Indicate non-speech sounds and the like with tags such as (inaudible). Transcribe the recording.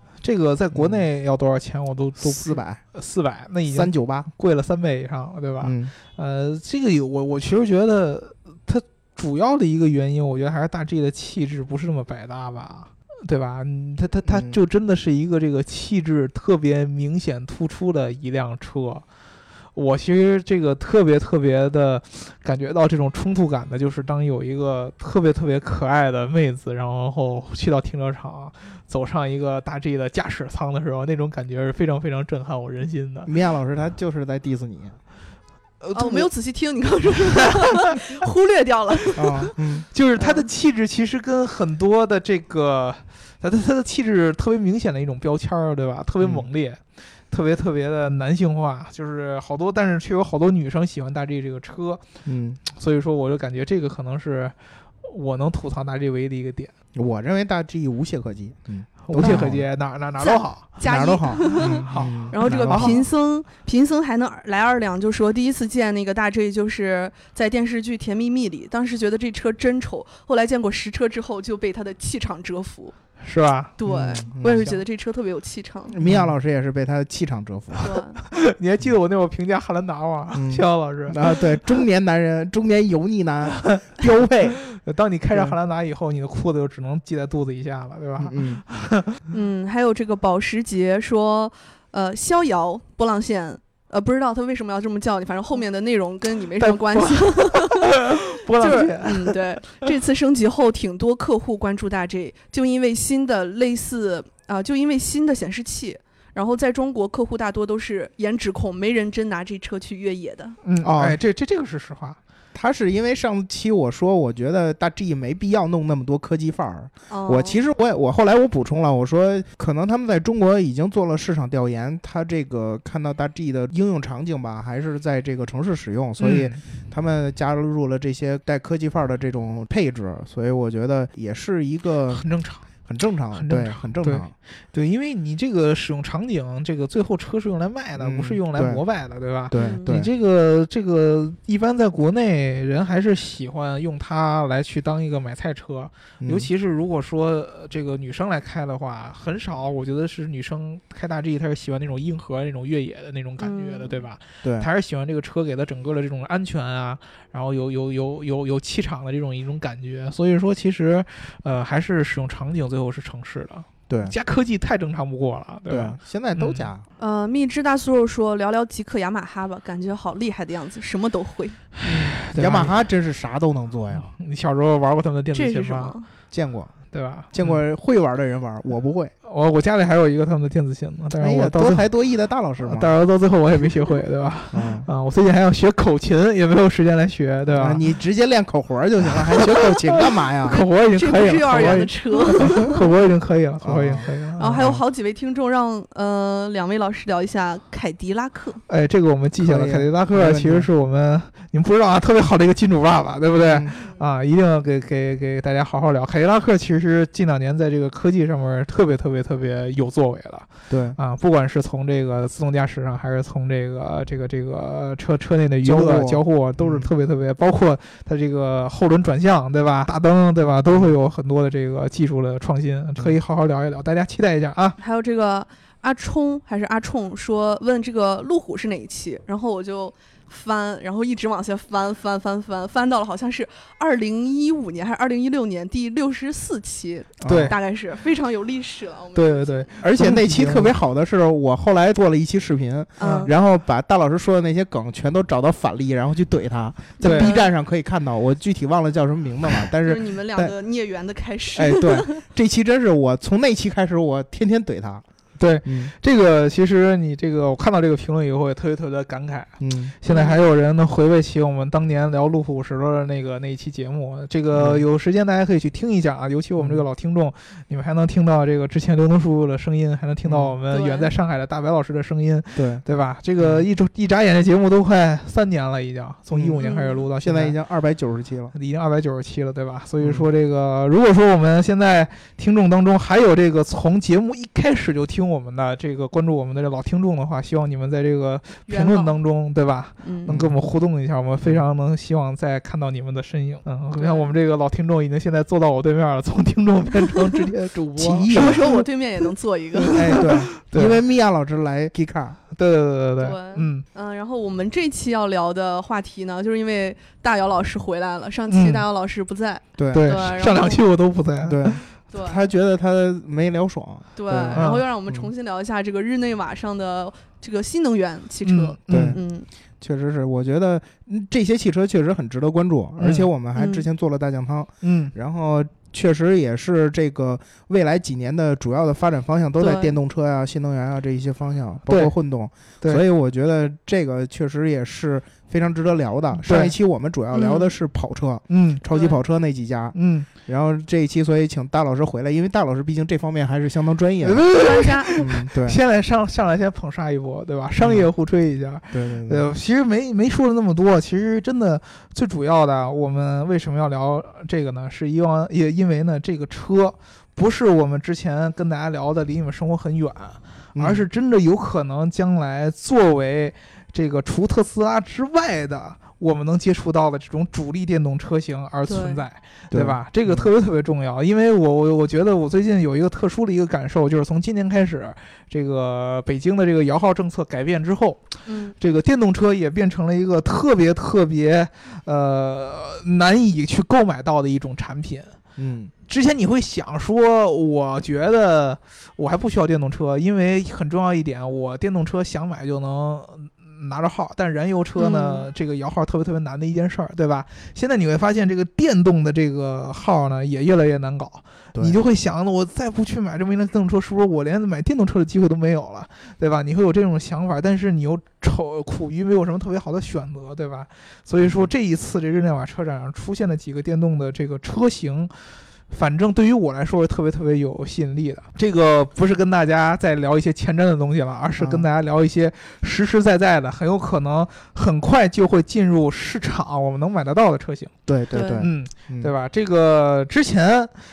这个在国内要多少钱？我都都四百嗯四百，那已经三九八，贵了三倍以上了，对吧？嗯呃，这个有我我其实觉得它主要的一个原因，我觉得还是大 G 的气质不是那么百搭吧，对吧？嗯它它它嗯就真的是一个这个气质特别明显突出的一辆车。我其实这个特别特别的感觉到这种冲突感的，就是当有一个特别特别可爱的妹子，然后去到停车场，走上一个大 G 的驾驶舱的时候，那种感觉是非常非常震撼我人心的。米娅老师他就是在 diss 你呃，啊，我没有仔细听你刚刚说 (laughs) 什么，忽略掉 (laughs) 了。啊，嗯就是他的气质其实跟很多的这个，他的他的气质特别明显的一种标签儿，对吧？特别猛烈，特别特别的男性化，就是好多，但是却有好多女生喜欢大 G 这个车，嗯，所以说我就感觉这个可能是我能吐槽大 G 唯一的一个点，我认为大 G 无懈可击，嗯，无懈可击，哪哪哪都好，哎加哪儿一都好，嗯好嗯然后这个哪儿都好贫僧，贫僧还能来二两，就说第一次见那个大 G 就是在电视剧《甜蜜蜜》里，当时觉得这车真丑，后来见过实车之后就被他的气场折服。是吧？对，嗯我也是嗯觉得这车特别有气 (laughs) 场。米娅老师也是被他的气场折服对，你还记得我那会儿评价汉兰达吗？嗯逍遥老 (laughs) 师，啊！对，中年男人，中年油腻 (laughs) 男啊标配，当你开上对汉兰达以后，你的裤子就只能系在肚子以下了，对吧？ (laughs) 嗯，嗯，还有这个保时捷说，呃，逍遥波浪线，呃，不知道他为什么要这么叫你，反正后面的内容跟你没什么关系。波浪就是线，嗯，对，这次升级后，挺多客户关注大 G，就因为新的类似啊、就因为新的显示器。然后在中国，客户大多都是颜值控，没人真拿这车去越野的。嗯，哦哎，这这这个是实话，它是因为上期我说，我觉得大 G 没必要弄那么多科技范儿。我其实实我也我后来我补充了，我说可能他们在中国已经做了市场调研，它这个看到大 G 的应用场景吧，还是在这个城市使用，所以嗯他们加入了这些带科技范儿的这种配置，所以我觉得也是一个很正常。很正常，很正对，常很正对常。对，因为你这个使用场景，这个最后车是用来卖的，嗯不是用来对膜拜的，对吧？对嗯对你，这个这个一般在国内人还是喜欢用它来去当一个买菜车，嗯尤其是如果说呃这个女生来开的话，很少，我觉得是女生开大 G，她是喜欢那种硬核、那种越野的那种感觉的，嗯对吧？对她是喜欢这个车给她整个的这种安全啊，然后有有有有有气场的这种一种感觉。所以说，其实呃还是使用场景最后是城市的，对加科技太正常不过了，对对吧？，现在都嗯加。呃，蜜汁大酥肉说聊聊极客雅马哈吧，感觉好厉害的样子，什么都会。对啊吧啊雅马哈真是啥都能做呀，你小时候玩过他们的电这子是琴什吗？么？见过对吧？见嗯过会玩的人玩，我不会。我我家里还有一个他们的电子琴呢，但哎是我呀，多到最后，才多艺的大老师嘛，但是到最后我也没学会，对吧？嗯啊，我最近还要学口琴，也没有时间来学， (laughs) 对啊吧？你直接练口活儿就行了，还学口琴干嘛呀？ (laughs) 口活已经这可不以是幼了，儿口园活的已车。 (laughs) 口活已经可以了，口活已啊经可以了。然后哦还有好几位听众让呃两位老师聊一下凯迪拉克。哎，这个我们记下了。可以凯迪拉没克问题其实是我们你们不知道啊，特别好的一个金主爸爸， (laughs) 对不对？嗯啊，一定要给给给大家好好聊。凯迪拉克其实近两年在这个科技上面特别特别特别有作为了。对，啊，不管是从这个自动驾驶上，还是从这个这个这个车车内的娱交乐互交互，啊都是嗯特别特别，包括它这个后轮转向，对吧？大灯，对吧？都会有很多的这个技术的创新，可嗯以好好聊一聊，大家期待一下啊。还有这个阿冲还是阿冲说问这个路虎是哪一期，然后我就翻，然后一直往下翻翻翻翻，翻到了好像是二零一五年还是二零一六年第六十四期，对大概是非常有历史了。我们对对对，啊嗯而且那期特别好的是，我后来做了一期视频，嗯，然后把大老师说的那些梗全都找到反例，然后去怼他，在对 B 站上可以看到，我具体忘了叫什么名字了，但就是是。你们两但个孽缘的开始。 (laughs) 哎，对，这期真是我从那期开始，我天天怼他。对嗯这个其实你这个我看到这个评论以后也特别特别的感慨。嗯，现在还有人能回味起我们当年聊路虎时候的那个那一期节目，这个嗯有时间大家可以去听一下啊，尤其我们这个老听众，你们还能听到这个之前刘东叔的声音，还能听到嗯我们对远在上海的大白老师的声音，对，对吧？这个一周一眨眼，这节目都快三年了，已经从一五年开始录到现在在已。经二百九十期了。已经二百九十七了，对吧？所以说这个，如果说我们现在听众当中还有这个从节目一开始就听我们的这个关注我们的这老听众的话，希望你们在这个评元老论当中，对吧？能嗯，跟我们互动一下，我们非常能希望再看到你们的身影。嗯，你看我们这个老听众已经现在坐到我对面了，从听众变成直接主播。 (laughs) 起 (laughs) 义什么 (laughs) 时候我对面也能做一个？ (laughs) 哎， (laughs) 对，对因为米娅老师来 K 卡，对对对对对嗯，嗯，然后我们这期要聊的话题呢，就是因为大姚老师回来了，上期嗯大姚老师不在，对对，然后上两期我都不在。啊对，对，他觉得他没聊爽，对，对然后嗯又让我们重新聊一下这个日内瓦上的这个新能源汽车嗯。，对嗯嗯，确实是，我觉得嗯这些汽车确实很值得关注，嗯而且我们还嗯之前做了大酱汤，嗯，然后确实也是这个未来几年的主要的发展方向都在对电动车呀、新能源啊这一些方向，包对括混动，对所以我觉得这个确实也是非常值得聊的。对上一期我们主要聊的是跑车。嗯超级跑车那几家，嗯，然后这一期所以请大老师回来，因为大老师毕竟这方面还是相当专呃业的。专家，嗯， (laughs) 对先来上上来先捧杀一波，对吧？商业互吹一下。对对对，呃，其实没没说了那么多，其实真的最主要的，我们为什么要聊这个呢？是因为也因为呢，这个车不是我们之前跟大家聊的离你们生活很远，嗯而是真的有可能将来作为这个除特斯拉之外的。我们能接触到的这种主力电动车型而存在，对吧？这个嗯特别特别重要，因为我我我觉得我最近有一个特殊的一个感受，就是从今年开始，这个北京的这个摇号政策改变之后， (laughs) 嗯，这个电动车也变成了一个特别特别呃难以去购买到的一种产品。嗯之前你会想说，我觉得我还不需要电动车，因为很重要一点，我电动车想买就能嗯拿着号，但燃油车呢，这个摇号特别特别难的一件事儿，对吧？现在你会发现，这个电动的这个号呢也越来越难搞，对你就会想，我再不去买这么一辆电动车，是不是我连买电动车的机会都没有了，对吧？你会有这种想法，但是你又愁苦于没有什么特别好的选择，对吧？所以嗯说这一次这日内瓦车展上出现了几个电动的这个车型。反正对于我来说是特别特别有吸引力的。这个不是跟大家在聊一些前瞻的东西了，而是跟嗯大家聊一些实实在在的，很有可能很快就会进入市场，我们能买得到的车型。对对对对，嗯，嗯对？吧？这个之前，